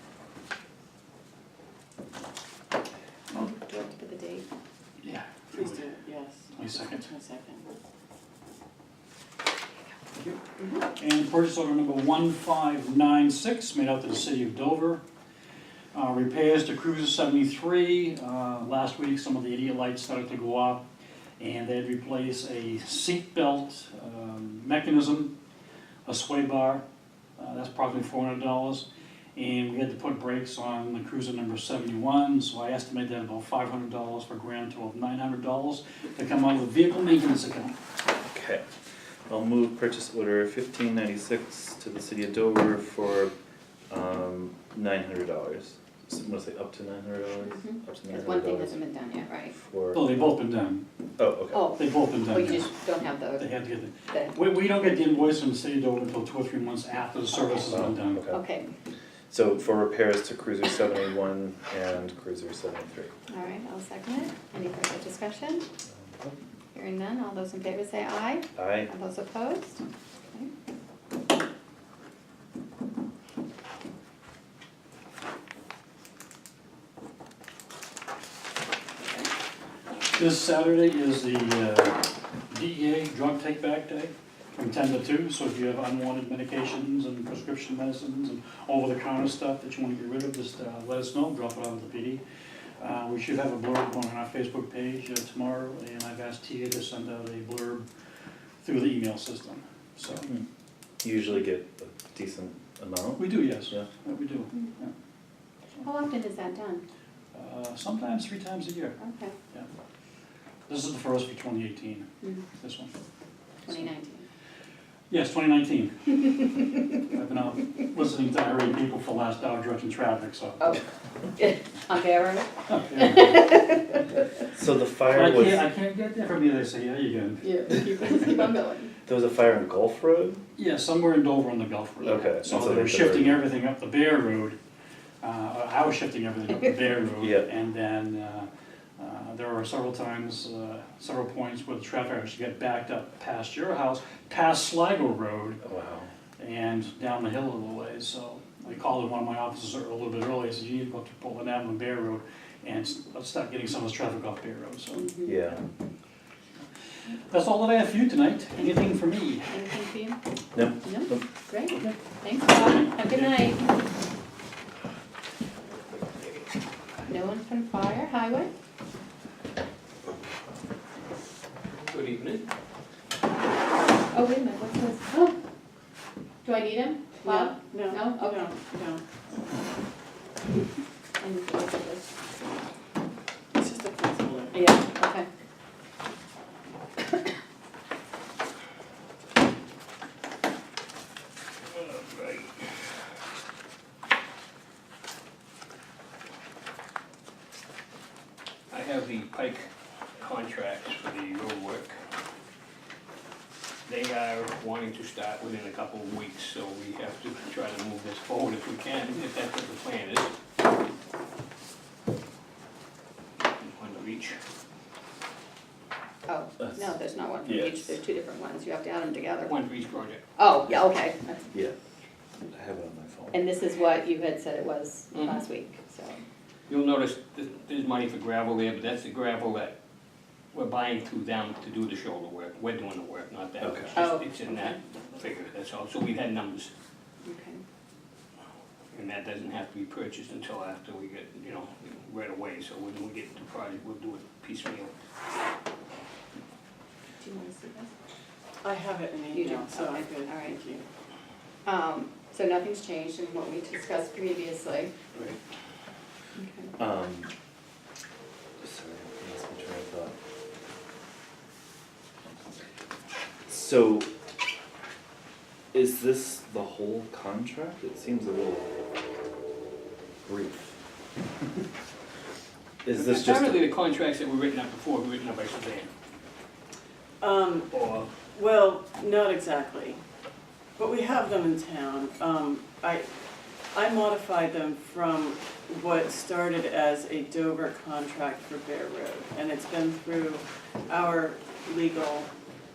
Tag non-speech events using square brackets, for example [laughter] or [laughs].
Well- Do I have to put the date? Oh. Yeah. Please do, yes. My second. My second. Thank you. And purchase order number one five nine six, made out to the city of Dover. Uh, repairs to Cruiser seventy-three, uh, last week, some of the idiot lights started to go off, and they'd replace a seat belt, um, mechanism, a sway bar, uh, that's approximately four hundred dollars. And we had to put brakes on the Cruiser number seventy-one, so I estimate that about five hundred dollars for a grand total of nine hundred dollars to come out of the vehicle maintenance account. Okay, I'll move purchase order fifteen ninety-six to the city of Dover for, um, nine hundred dollars. What's it, up to nine hundred dollars? Mhm. Up to nine Because one hundred thing dollars hasn't been done yet, right? for, Well, oh, they've both been done. okay, Oh, They've both been well, done, you yes. just don't have They the, had to get it. the, We, we don't get the invoice from the city of Dover until two or three months after the service has been done. Um, okay. okay, So for repairs to cruiser seventy-one and cruiser seventy-three. all right, I'll second it. Any further discussion? Hearing none, all those in favor say aye. Aye, All those opposed? Okay. This Saturday is the uh, DEA Drug Take Back Day from ten to two, so if you have unwanted medications and prescription medicines and over-the-counter stuff that you wanna get rid of, just uh, let us know, drop it off at the PD. Uh, We should have a blurb on our Facebook page uh, tomorrow, and I've asked TA to send out a blurb through the email system, so, you usually get a decent amount, we do, yes, yeah? Yeah, we do. Mm-hmm. How often is that done? Uh, Sometimes three times a year. Okay, This is the first for twenty eighteen, Mm. this one. twenty nineteen. Yes, twenty nineteen. I've been out listening to irate people for the last hour directing traffic, so. Oh, on camera? [laughs] Yeah. So But I the fire was, can't, I can't get there from you, they say, yeah, you can. Yeah, keep, keep on going. there was a fire in Gulf Road? Yeah, somewhere in Dover on the Gulf Road. Okay, and so So they they were diverted. shifting everything up the Bear Road. Uh, I was shifting everything up the Bear [laughs] Road. Yeah. And then, uh, uh, there were several times, uh, several points where the traffic actually got backed up past your house, past Sligo Road, Wow. and down the hill a little ways, so I called in one of my offices a little bit early, I said, you need to go up to Portland Avenue and Bear Road, and s- let's start getting some of this traffic off Bear Road, so. Yeah, That's all that I have for you tonight, anything for me? Anything for you? no, No? Great, thanks, Bob. Have a good night. No one from fire, highway? Good evening. Oh, wait a minute, what's this? Oh, Do I need him? Bob? No, No? no, Okay. no. I need to look at this. It's just a placeholder. Yeah, okay. I have the Pike contracts for the road work. They are wanting to start within a couple of weeks, so we have to try to move this forward if we can, if that's what the plan is. One to each. Oh, That's- no, there's not one for each, Yes. there's two different ones, you have to add them together. one for each project. Oh, yeah, okay. yeah. I have it on my phone. And this is what you had said it was Mm-hmm. Mhm. last week, so. You'll notice that there's money for gravel there, but that's the gravel that we're buying through them to do the shoulder work. We're doing the work, not that. Okay. It's Oh, just- It's in that figure, that's all. So we've had numbers. Okay. And that doesn't have to be purchased until after we get, you know, right away, so when we get the project, we'll do it piecemeal. Do you want to see this? I have it in You do, email, so I'm okay, good, all right. thank you. Um, so nothing's changed in what we discussed previously. Right. Okay. Um, sorry, I lost my train of thought. So, is this the whole contract? It seems a little brief. [laughs] Is this just, Apparently, the contracts that were written up before were written up by Suzanne, Um, or, well, not exactly, but we have them in town. Um, I, I modified them from what started as a Dover contract for Bear Road. And it's been through our legal,